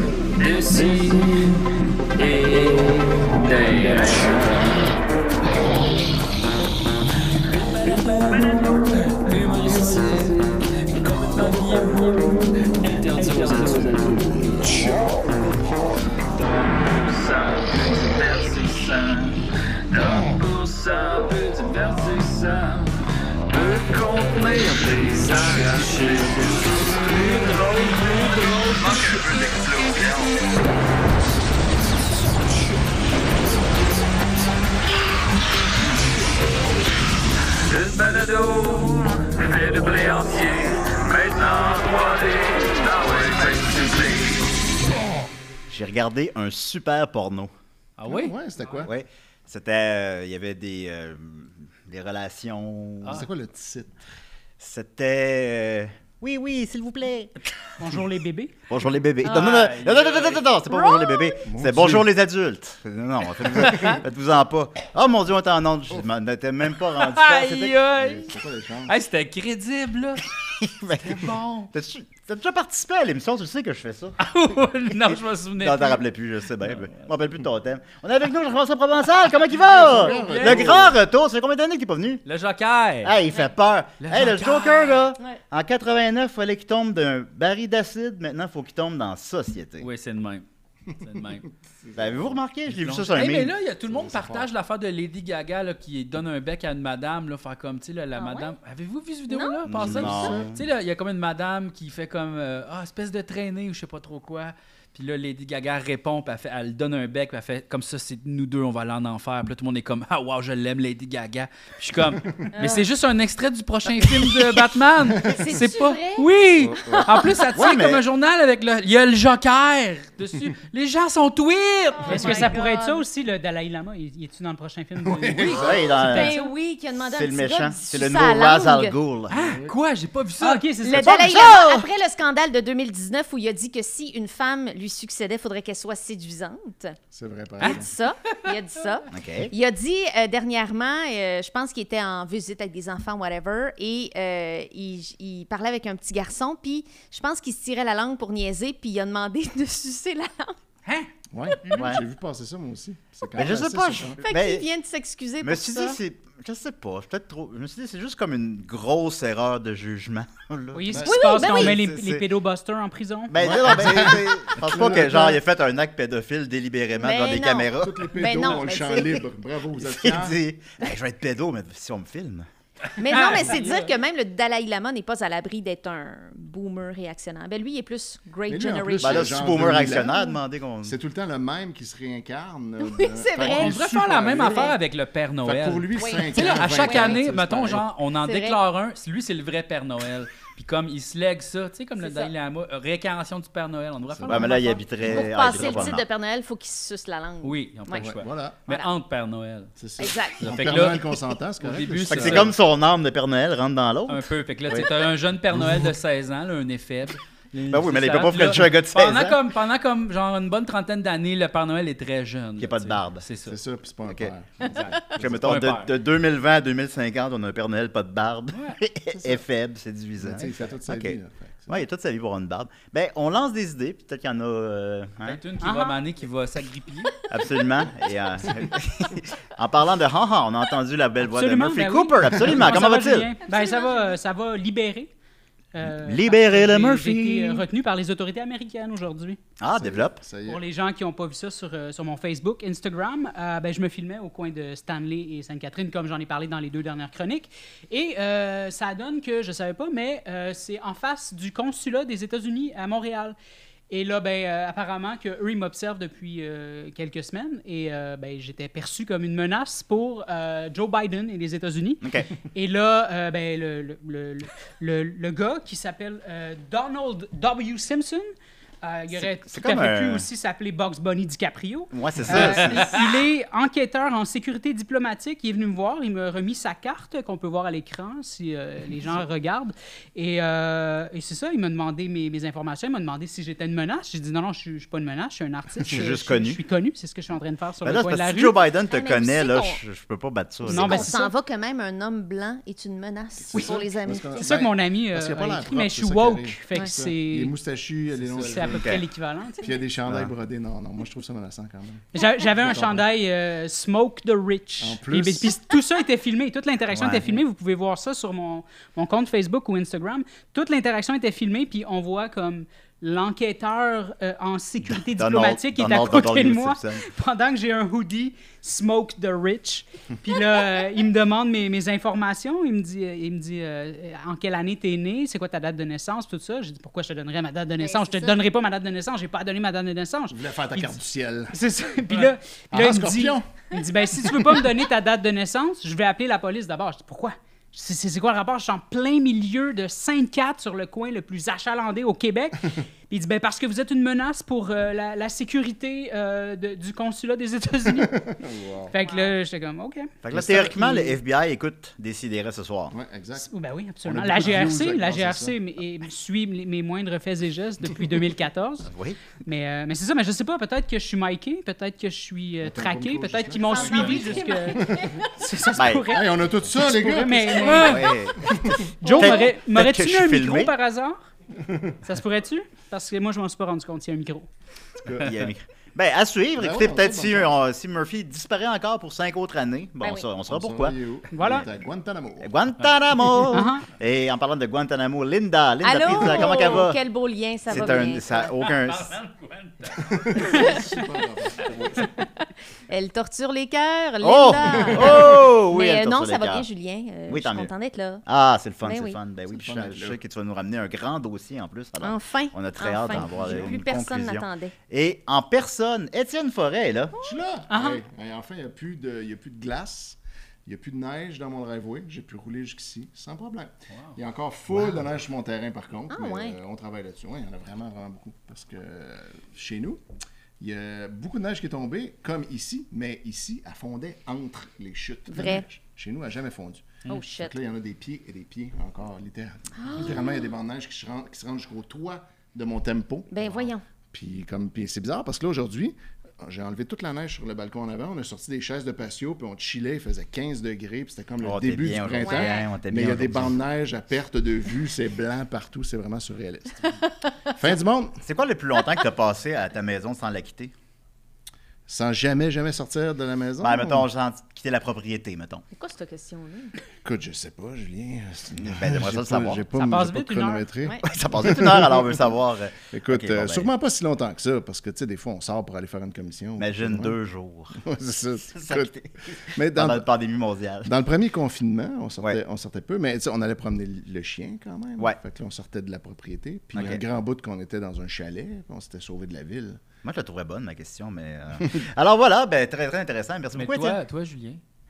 D'ici et d'ailleurs. Humoristique, complètement vieillot, interdit aux adultes. Ça, divertissant. Donc pour ça, peu divertissant. Peut contenir des arachides. Plus drôle, plus drôle. Manque un peu d'explosion. Une balado fait de blé entier. Maintenant 3D dans le J'ai regardé un super porno. Ah oui? Ouais, c'était quoi? Ouais. C'était. euh, Il y avait des. euh, des relations. Ah. Ah. C'était quoi le titre? C'était. euh, Oui, oui, s'il vous plaît. Bonjour les bébés. Ah, Bonjour les bébés. Non, non, non, non, non, non, non, non, non, non, c'est pas bonjour les bébés. C'est bonjour les adultes. Non, non, faites-vous- faites-vous-en pas. Oh mon dieu, on était en onde. Je m'en étais même pas rendu compte. Aïe C'était- aïe! C'est quoi les chances? Hey, c'était crédible là! Ben, Bon! T'as-tu t'as déjà participé à l'émission, tu sais que je fais ça. non, je me souvenais. Non, t'en plus. rappelais plus, je sais bien. mais Je me rappelle plus de ton thème. On est avec nous, Jean-François Provençal, comment il va? Le grand retour, ça fait combien d'années que t'es pas venu? Le joker! Hey, il fait peur. Le hey, le Joker. Joker, là. Ouais. En 89, il fallait qu'il tombe d'un baril d'acide. Maintenant, il faut qu'il tombe dans la société. Oui, c'est le même. C'est le même. Ben, Avez-vous remarqué? Je l'ai vu ça sur un Hey, Eh, mais meme. là, il y a, tout le monde partage l'affaire de Lady Gaga là, qui donne un bec à une madame, là, faire comme, tu sais, là, la Ah madame. Avez-vous vu cette vidéo Non. là? Passez Non. Tu sais, là, il y a comme une madame qui fait comme, euh, ah, espèce de traînée ou je sais pas trop quoi. Puis là, Lady Gaga répond, puis elle, fait- elle donne un bec, puis elle fait comme ça, c'est nous deux, on va aller en enfer. Puis là, tout le monde est comme, ah, wow, je l'aime, Lady Gaga. Puis je suis comme, Ah. mais c'est juste un extrait du prochain film de Batman. C'est-tu pas. vrai? Oui! En plus, ça tient Ouais, mais- comme un journal avec le. Il y a le joker dessus. Les gens sont tweets! Est-ce Oh que my ça pourrait God. être ça aussi, le Dalai Lama? Il il est-tu dans le prochain film? de- Oui, ouais, il est dans- Ben oui, qui a demandé c'est un le petit méchant. gars de C'est le sucer à nouveau Raz langue. Al Ghul. Quoi? J'ai pas vu ça. Ah, ok, c'est ça. Le pas Dalai bizarre. Lama, après le scandale de 2019 où il a dit que si une femme lui succédait, il faudrait qu'elle soit séduisante. C'est vrai, Hein? Il a pareil. dit ça. Il a dit ça. OK. Il a dit euh, dernièrement, euh, je pense qu'il était en visite avec des enfants, whatever, et euh, il, il parlait avec un petit garçon, puis je pense qu'il se tirait la langue pour niaiser, puis il a demandé de sucer la langue. Ouais. Ouais. J'ai vu passer ça, moi aussi. C'est quand Mais je même sais assez pas. Je surprenant. Fait ben, qu'il vient de s'excuser je pour me suis ça. dit, c'est. Je sais pas, je suis peut-être trop. Je me suis dit, c'est juste comme une grosse erreur de jugement. là. Vous voyez ce qui Oui, se oui, passe ben quand oui. on met les, C'est- les c'est- pédobusters en prison? Ben, non, non, ben, c'est- je pense pas que, genre, il a fait un acte pédophile délibérément Ben devant des non. caméras. Toutes les pédos Ben non, ont le mais champ c'est- libre. Bravo, vous êtes Il fiers. dit, Hey, je vais être pédo, mais si on me filme. Mais non, Ah, mais c'est yeah. dire que même le Dalai Lama n'est pas à l'abri d'être un boomer réactionnaire. Ben lui, il est plus Great Mais lui, en plus, Generation. Ben là, le si genre Boomer 2000 ans. actionnaire, demandez qu'on. C'est tout le temps le même qui se réincarne. euh, Oui, d'un- c'est vrai. d'un On devrait faire la super super même héros. affaire avec le Père Fait que Noël. pour lui, Oui. 5 Tu sais, là, à chaque année, mettons, mettons genre, on en C'est vrai. déclare un. Lui, c'est le vrai Père Noël. Puis comme il se lègue ça, tu sais, comme le C'est ça. Dalai Lama, euh, réincarnation du Père Noël. On devrait faire Ouais, la Ben, mais même là, il affaire. habiterait. Pour ah, il passer habiterait le pas titre en de Père Noël, il faut qu'il se suce la langue. Oui, ils n'ont pas le Ouais. choix. Voilà, Mais Voilà. entre Père Noël. c'est ça. Exact. Le Fait Père que là, Noël consentant, c'est au correct. début, c'est euh, Fait que ça. c'est comme son âme de Père Noël rentre dans l'autre. Un peu. Fait que là, tu sais, t'as un jeune Père Noël de 16 ans, là, un effet. Ben oui, mais il peut pas faire frencher un gars de 16 Pendant ans. comme, pendant comme, genre, une bonne trentaine d'années, le Père Noël est très jeune. Qui a là, pas de tu sais. barbe. C'est ça. C'est ça, puis c'est pas un Ok. père. Parce que, mettons, pas un de, père. de 2020 à 2050, on a un Père Noël pas de barbe. est faible, séduisant. Tu sais, Il fait toute sa Ok. vie. là, fait que c'est- Ouais, il a toute sa vie pour avoir une barbe. Ben, on lance des idées, puis peut-être qu'il y en a. euh, hein, Peut-être une qui Ah. va maner, qui va s'agripper. absolument. Et, euh, en parlant de ha ha, on a entendu la belle voix Absolument, de Murphy ben oui. Cooper. Absolument. Ça Comment va, va-t-il? Julien? Ben, ça va, ça va libérer. Euh, Libérer parce que le j'ai- Murphy. J'ai été euh, retenu par les autorités américaines aujourd'hui. Ah, développe. Ça y est. Pour les gens qui n'ont pas vu ça sur, euh, sur mon Facebook, Instagram, euh, ben, je me filmais au coin de Stanley et Sainte-Catherine, comme j'en ai parlé dans les deux dernières chroniques. Et euh, ça donne que, je ne savais pas, mais euh, c'est en face du consulat des États-Unis à Montréal. Et là, ben, euh, apparemment, que eux, ils m'observent depuis euh, quelques semaines et euh, ben, j'étais perçu comme une menace pour euh, Joe Biden et les États-Unis. OK. Et là, euh, ben, le, le, le, le- le- le gars qui s'appelle euh, Donald W. Simpson Euh, il aurait c'est tout à comme fait pu un- aussi s'appeler Box Bunny DiCaprio. Ouais, c'est ça. Euh, c'est- il est enquêteur en sécurité diplomatique. Il est venu me voir. Il m'a remis sa carte qu'on peut voir à l'écran si euh, les gens regardent. Et, euh, et c'est ça, il m'a demandé mes, mes informations. Il m'a demandé si j'étais une menace. J'ai dit non, non, je suis- je suis pas une menace. Je suis un artiste. Je suis juste connu. Je suis connu. C'est ce que je suis en train de faire sur Ben le là, coin c'est de la parce que si rue. Joe Biden te Ah, mais connais, aussi là, qu'on- je, je peux pas battre ça. là. Non, ben, on c'est ça. s'en va que même un homme blanc est une menace pour les Américains. C'est ça que mon ami euh, parce qu'il a pas l'air a écrit, mais je propre, suis c'est ça qui arrive. woke. Fait Ouais. que Il est c'est moustachu, il a des longs c'est à peu cheveux. Ok. près l'équivalent. tu sais. Puis il y a des chandails Ah. brodés. Non, non, moi je trouve ça menaçant quand même. J'a- J'avais un comprends. chandail euh, Smoke the Rich. En Puis, plus. puis- puis tout ça était filmé, toute l'interaction Ouais. était filmée. Vous pouvez voir ça sur mon, mon compte Facebook ou Instagram. Toute l'interaction était filmée, puis on voit comme l'enquêteur euh, en sécurité Donald- diplomatique qui est à Donald côté de W. moi Simpson. pendant que j'ai un hoodie Smoke the Rich. Puis là, euh, il me demande mes, mes informations. Il me dit, euh, il me dit euh, en quelle année t'es né, c'est quoi ta date de naissance, tout ça. J'ai dit pourquoi je te donnerais ma date de naissance. Ben, c'est je te ça. donnerai pas ma date de naissance. J'ai pas donné ma date de naissance. Je voulais faire ta Il carte du ciel. c'est ça. Puis là, puis là, Ah, il, me dit, scorpion. il me dit, ben, si tu veux pas me donner ta date de naissance, je vais appeler la police d'abord. Je dis, pourquoi? C'est c'est- c'est quoi le rapport? Je suis en plein milieu de 5-4 sur le coin le plus achalandé au Québec. Puis il dit, ben, parce que vous êtes une menace pour euh, la, la sécurité euh, de- du consulat des États-Unis. Fait que là, j'étais comme, OK. Fait que là, théoriquement, le FBI écoute Décideret ce soir. Ouais, exact. Oui, ben oui, absolument. On a La beaucoup de views, GRC, là, la grâce à GRC m- et- suit mes, mes moindres faits et gestes depuis 2014. Oui. Mais, euh, mais c'est ça, mais je sais pas, peut-être que je suis miqué, peut-être que je suis euh, t'aurait pas traqué, micro, peut-être justement. qu'ils m'ont Ça suivi en jusque. est. ça, ça se Ben, pourrait. Hey, on a tout ça, les Mais, gars. mais- Ouais. Joe, Peut-être- m'aurais- peut-être m'aurais-tu que mis je un suis micro filmé. par hasard? Ça se pourrait-tu? Parce que moi, je m'en suis pas rendu compte, il y a un micro. Il y a- Ben, à suivre. Ben Écoutez, ouais, peut-être on si, va on- si Murphy disparaît encore pour cinq autres années, bon, Ben oui. ça, on saura pourquoi. Il est où? Voilà. Il est à Guantanamo. Guantanamo! Uh-huh. Et en parlant de Guantanamo, Linda, Linda Allô? Pizza, comment elle va? Quel beau lien, ça C'est va un. bien. Ça oh. a aucun. Elle torture les cœurs, Oh! Linda. Oh! Oui, Mais, elle euh, torture non, les ça va cœurs. bien, Julien. Euh, Oui, je tant suis mieux. contente d'être là. Ah, c'est le fun, Ben c'est le oui. fun. Ben oui, puis le fun je, d'être je là. sais que tu vas nous ramener un grand dossier en plus. Alors, Enfin. On a très hâte enfin. d'en voir Plus une personne conclusion. n'attendait. Oh. Et en personne, Étienne Forêt est là. Je suis là. Ah. Hey, hey, enfin, il n'y a, plus de- il y a plus de glace. Il n'y a plus de neige dans mon driveway. J'ai pu rouler jusqu'ici sans problème. Il y a encore full de neige sur mon terrain, par contre. Ah, mais, ouais. euh, on travaille là-dessus. Ouais, Il y en a vraiment, vraiment beaucoup. Parce que euh, chez nous, il y a beaucoup de neige qui est tombée, comme ici, mais ici, elle fondait entre les chutes de Vrai. neige. Chez nous, elle n'a jamais fondu. Oh, Fait shit. Ah. que là, il y en a des pieds et des pieds encore, littéralement. Littéralement, il y a des bandes de neige qui se rendent, qui se rendent jusqu'au toit de mon tempo. Ben, voyons. Ah. Puis comme puis c'est bizarre parce que là aujourd'hui, j'ai enlevé toute la neige sur le balcon en avant, on a sorti des chaises de patio puis on chillait, il faisait 15 degrés, puis c'était comme le On était début bien du aujourd'hui, printemps. hein, on était mais bien il y a des aujourd'hui. bandes de neige à perte de vue, c'est blanc partout, c'est vraiment surréaliste. fin du monde, C'est quoi le plus longtemps que tu as passé à ta maison sans la quitter? sans jamais jamais sortir de la maison. Ben, mettons, sans quitter la propriété, mettons. C'est quoi cette question-là? Écoute, je sais pas, Julien, c'est- Ben, j'aimerais ça j'ai le pas- savoir. j'ai pas- Ça passe j'ai pas vite, une heure. chronométré. Ouais. Ça passait une heure, alors on veut savoir. euh, Écoute, ok, bon, euh, ben, sûrement pas si longtemps que ça, parce que, tu sais, des fois, on sort pour aller faire une commission. Imagine Ouais, deux jours c'est ça. Ça Écoute, quittait. mais dans, pendant la pandémie mondiale. Dans le premier confinement, on sortait, Ouais. on sortait peu, mais tu sais, on allait promener le le chien quand même. Ouais. Fait que là, on sortait de la propriété. Puis Ok. un grand bout qu'on était dans un chalet, puis on s'était sauvé de la ville. Moi, je la trouvais bonne, ma question, mais. euh, Alors voilà, ben, très, très intéressant. Merci Mais beaucoup, toi, toi, Julien,